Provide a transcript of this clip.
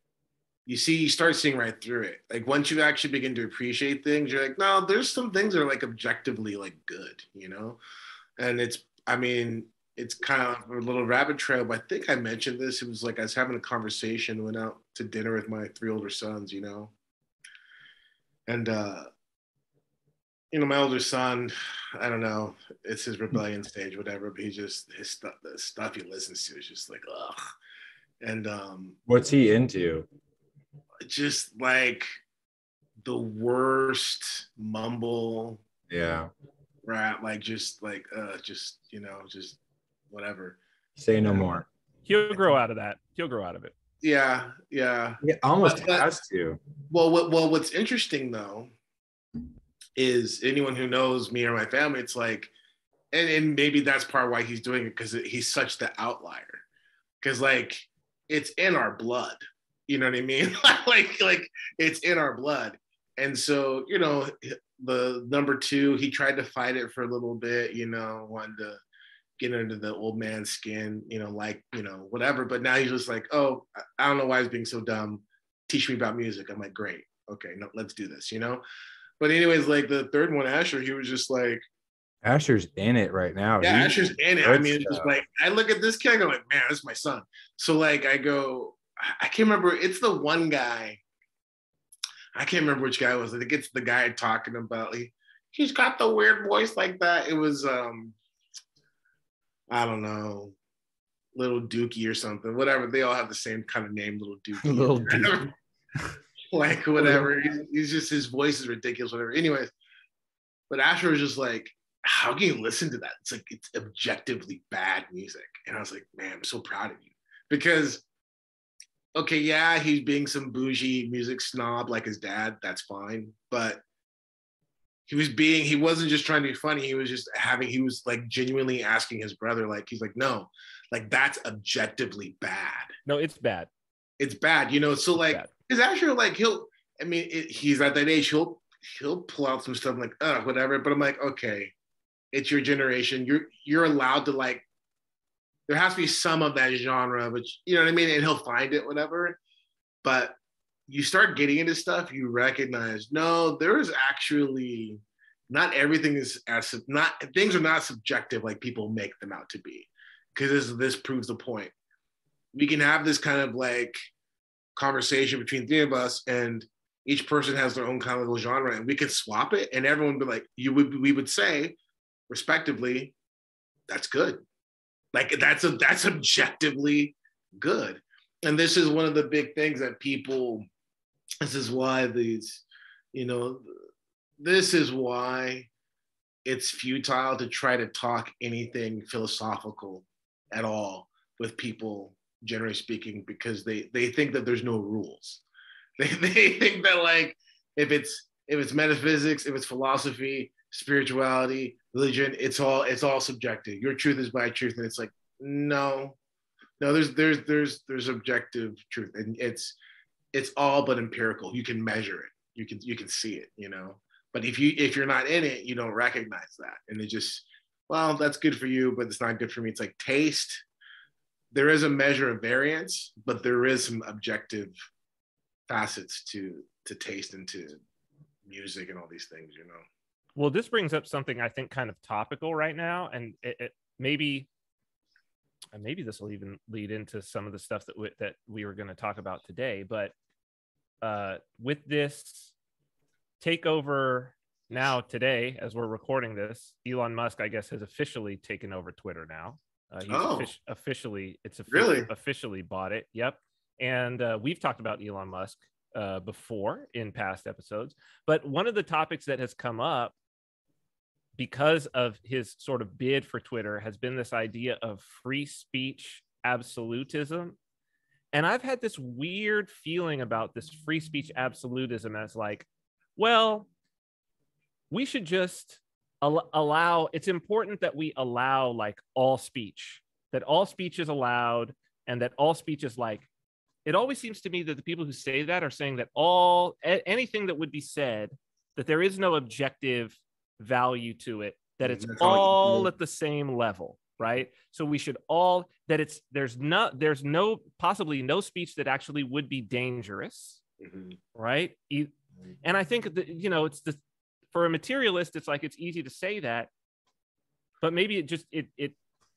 you see you start seeing right through it. Like once you actually begin to appreciate things you're like no there's some things that are like objectively like good you know? And it's i mean it's kind of a little rabbit trail, but I think I mentioned this. It was like I was having a conversation, went out to dinner with my three older sons, you know. And uh, you know, my older son, I don't know, it's his rebellion stage, whatever, but he just his stuff the stuff he listens to is just like ugh. And um what's he into? Just like the worst mumble. Yeah. Rap, like just like uh just you know, just whatever. Say no more. He'll grow out of that. He'll grow out of it. Yeah, yeah. He almost but, has to. Well, what, well, what's interesting though is anyone who knows me or my family, it's like, and, and maybe that's part why he's doing it because he's such the outlier. Because like it's in our blood. You know what I mean? like like it's in our blood. And so, you know, the number two, he tried to fight it for a little bit, you know, wanted to get under the old man's skin, you know, like, you know, whatever. But now he's just like, oh, I don't know why he's being so dumb. Teach me about music. I'm like, great. Okay, no, let's do this, you know? But anyways, like the third one, Asher, he was just like, Asher's in it right now. Yeah, He's Asher's in it. I mean, it's just like I look at this kid, I go like, man, that's my son. So like I go, I can't remember. It's the one guy. I can't remember which guy it was. I think it's the guy talking about. He, he's got the weird voice like that. It was um I don't know, little Dookie or something, whatever. They all have the same kind of name, little Dookie. little Dookie. like whatever. He's, he's, just his voice is ridiculous, whatever. Anyways, but Asher was just like, how can you listen to that? It's like it's objectively bad music. And I was like, man, I'm so proud of you. Because okay, yeah, he's being some bougie music snob like his dad, that's fine. But he was being he wasn't just trying to be funny. He was just having he was like genuinely asking his brother like he's like no like that's objectively bad. No it's bad. It's bad you know so like it's actually like he'll i mean it, he's at that age he'll he'll pull out some stuff like uh whatever but i'm like okay it's your generation. You're you're allowed to like there has to be some of that genre which you know what i mean and he'll find it whatever but you start getting into stuff, you recognize no, there is actually not everything is as not things are not subjective like people make them out to be. Because this this proves the point. We can have this kind of like conversation between three of us, and each person has their own kind of genre, and we could swap it, and everyone would be like, you would we would say, respectively, that's good. Like that's a that's objectively good. And this is one of the big things that people this is why these, you know, this is why it's futile to try to talk anything philosophical at all with people, generally speaking, because they they think that there's no rules. They they think that like if it's if it's metaphysics, if it's philosophy, spirituality, religion, it's all it's all subjective. Your truth is my truth, and it's like no, no. There's there's there's there's objective truth, and it's it's all but empirical. You can measure it. You can you can see it, you know. But if you if you're not in it, you don't recognize that. And it just, well, that's good for you, but it's not good for me. It's like taste. There is a measure of variance, but there is some objective facets to to taste and to music and all these things, you know. Well, this brings up something I think kind of topical right now, and it, it maybe and maybe this will even lead into some of the stuff that we, that we were going to talk about today. But uh, with this takeover now today, as we're recording this, Elon Musk, I guess, has officially taken over Twitter now. Uh, he's oh. offic- officially, it's officially, really officially bought it. Yep. And uh, we've talked about Elon Musk uh, before in past episodes. But one of the topics that has come up because of his sort of bid for Twitter has been this idea of free speech absolutism. And I've had this weird feeling about this free speech absolutism as like, well, we should just al- allow, it's important that we allow like all speech, that all speech is allowed and that all speech is like, it always seems to me that the people who say that are saying that all a- anything that would be said, that there is no objective value to it, that it's That's all you all do. at the same level, right? So we should all that it's there's not there's no possibly no speech that actually would be dangerous, Mhm. right? And I think that you know it's the for a materialist, it's like it's easy to say that, but maybe it just it it.